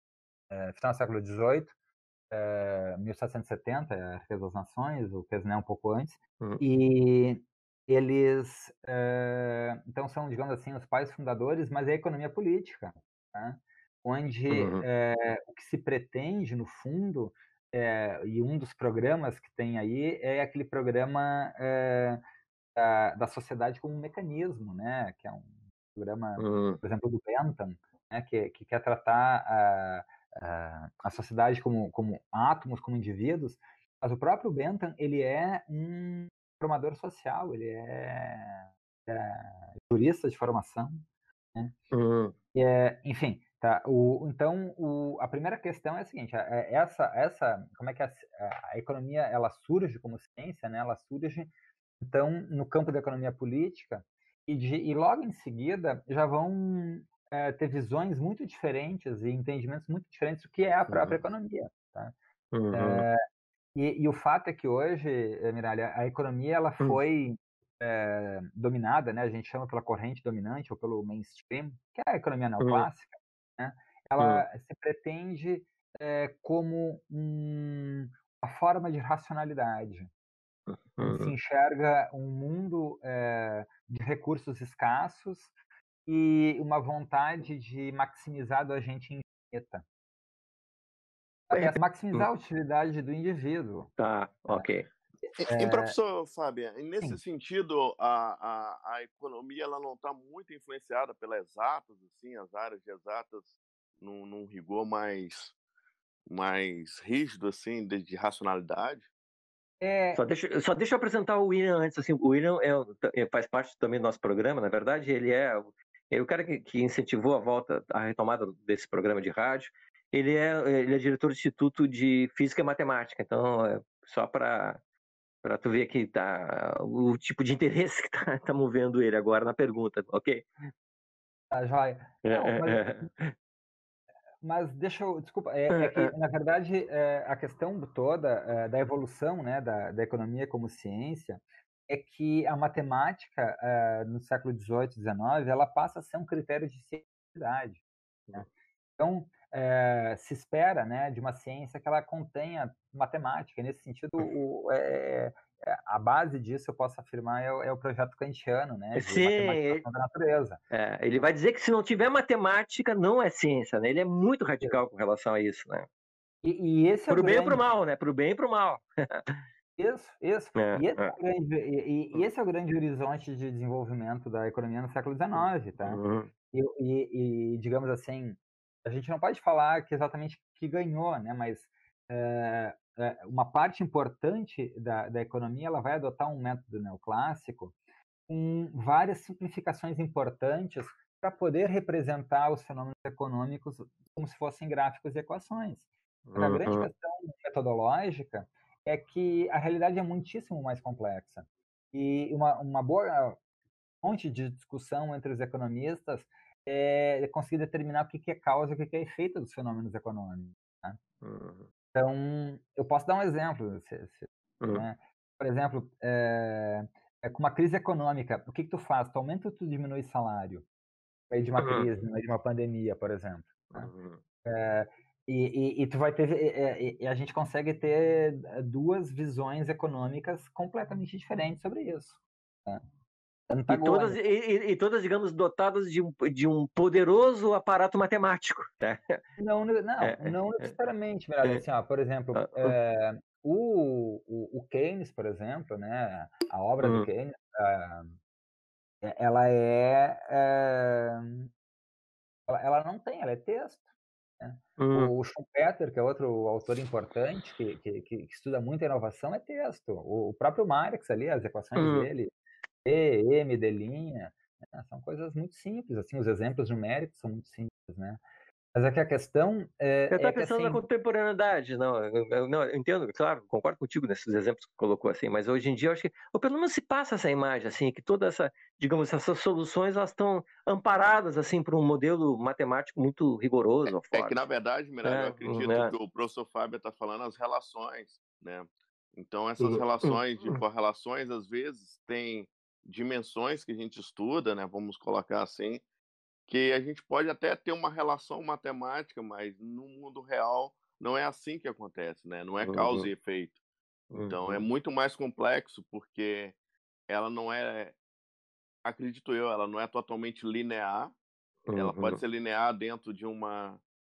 final do século XVIII, é, 1770, é a Riqueza das Nações, o Kesné um pouco antes, uhum. e eles, é, então, são, digamos assim, os pais fundadores, mas é a economia política, tá? onde uhum. é, o que se pretende, no fundo, é, e um dos programas que tem aí é aquele programa da, da, sociedade como um mecanismo, né? que é um programa, uhum. por exemplo, do Bentham, né? que, que quer tratar a, a, a sociedade como, como átomos, como indivíduos, mas o próprio Bentham ele é um formador social, ele é, é jurista de formação, né? Uhum. É, enfim, tá. O, então, o, a primeira questão é a seguinte: é, essa, essa, como é que a, a, economia ela surge como ciência, né? Ela surge então no campo da economia política e, de, e logo em seguida já vão é, ter visões muito diferentes e entendimentos muito diferentes do que é a própria uhum. economia, tá? Uhum. É, e, e, o fato é que hoje, eh, Miralha, a economia ela hum. foi é, dominada, né? A gente chama pela corrente dominante ou pelo mainstream, que é a economia hum. neoclássica, uhum. né? Ela uhum. se pretende é, como um, uma forma de racionalidade. Uhum. Se enxerga um mundo é, de recursos escassos e uma vontade de maximizar do agente infinita. É maximizar a utilidade do indivíduo. Tá, né? ok. É... E, professor Fábio, nesse Sim. sentido, a, a, a economia ela não está muito influenciada pelas exatas, assim, as áreas de exatas num, num rigor mais, mais rígido, assim, de, de racionalidade? É... Só, deixa, só deixa eu apresentar o William antes. Assim, o William é, faz parte também do nosso programa, na verdade, ele é, é o cara que, que incentivou a volta, a retomada desse programa de rádio ele é, ele é diretor do Instituto de Física e Matemática, então é só para para tu ver que tá o tipo de interesse que tá, tá movendo ele agora na pergunta, ok? Tá, joia. É, Não, é, mas, mas, deixa eu, desculpa, é, é que na verdade é, a questão toda é, da evolução, né, da, da economia como ciência, é que a matemática no século XVIII, XIX, ela passa a ser um critério de cientificidade. Né? Então, é, se espera né, de uma ciência que ela contenha matemática. Nesse sentido, o, é, a base disso, eu posso afirmar, é o, é o projeto kantiano, né? Sim, da natureza. É, ele vai dizer que se não tiver matemática, não é ciência, né? Ele é muito radical com relação a isso, né? E, e esse é pro bem grande... e pro mal, né? Pro bem e pro mal. Isso, isso. É, e, esse é. grande, e, e, esse é o grande horizonte de desenvolvimento da economia no século XIX, tá? Uhum. E, e, digamos assim, a gente não pode falar que exatamente que ganhou, né? Mas é, é, uma parte importante da, da economia ela vai adotar um método neoclássico com várias simplificações importantes para poder representar os fenômenos econômicos como se fossem gráficos e equações. Uhum. A grande questão metodológica é que a realidade é muitíssimo mais complexa. E uma, uma boa fonte de discussão entre os economistas é conseguir determinar o que, é causa e o que, é efeito dos fenômenos econômicos. Né? Uhum. Então, eu posso dar um exemplo. Se, se, uhum. né? Por exemplo, é, é, com uma crise econômica, o que, que tu faz? Tu aumenta ou tu diminui salário? No meio de uma uhum. crise, no meio de uma pandemia, por exemplo. Né? É, e, e, e, tu vai ter. E, e, a gente consegue ter duas visões econômicas completamente diferentes sobre isso. E todas, e, e, todas, digamos, dotadas de um, de um poderoso aparato matemático. Né? Não, não, é, não é, necessariamente, é, assim, ó, por exemplo, é, o, o, o, Keynes, por exemplo, né, a obra do hum. Keynes, é, ela é, ela, ela, não tem, ela é texto. Né? Hum. O Schumpeter, que é outro autor importante, que, que, que, estuda muito a inovação, é texto. O, o próprio Marx ali, as equações hum. dele, M, D', né? são coisas muito simples, assim, os exemplos numéricos são muito simples, né? Mas é que a questão é. Eu estava é pensando assim... na contemporaneidade, não eu, não, eu entendo, claro, concordo contigo nesses exemplos que colocou assim, mas hoje em dia eu acho que, ou pelo menos se passa essa imagem, assim, que toda essa, digamos, essas soluções elas estão amparadas, assim, por um modelo matemático muito rigoroso. É, é que, na verdade, Miranda, é, eu acredito é. que o professor Fábio está falando as relações, né? Então, essas relações de correlações, às vezes, têm dimensões que a gente estuda, né? Vamos colocar assim, que a gente pode até ter uma relação matemática, mas no mundo real não é assim que acontece, né? Não é causa uhum. e efeito. Então é uhum. muito mais complexo porque ela não é, acredito eu, ela não é totalmente linear. Uhum. Ela pode uhum. ser linear dentro de uma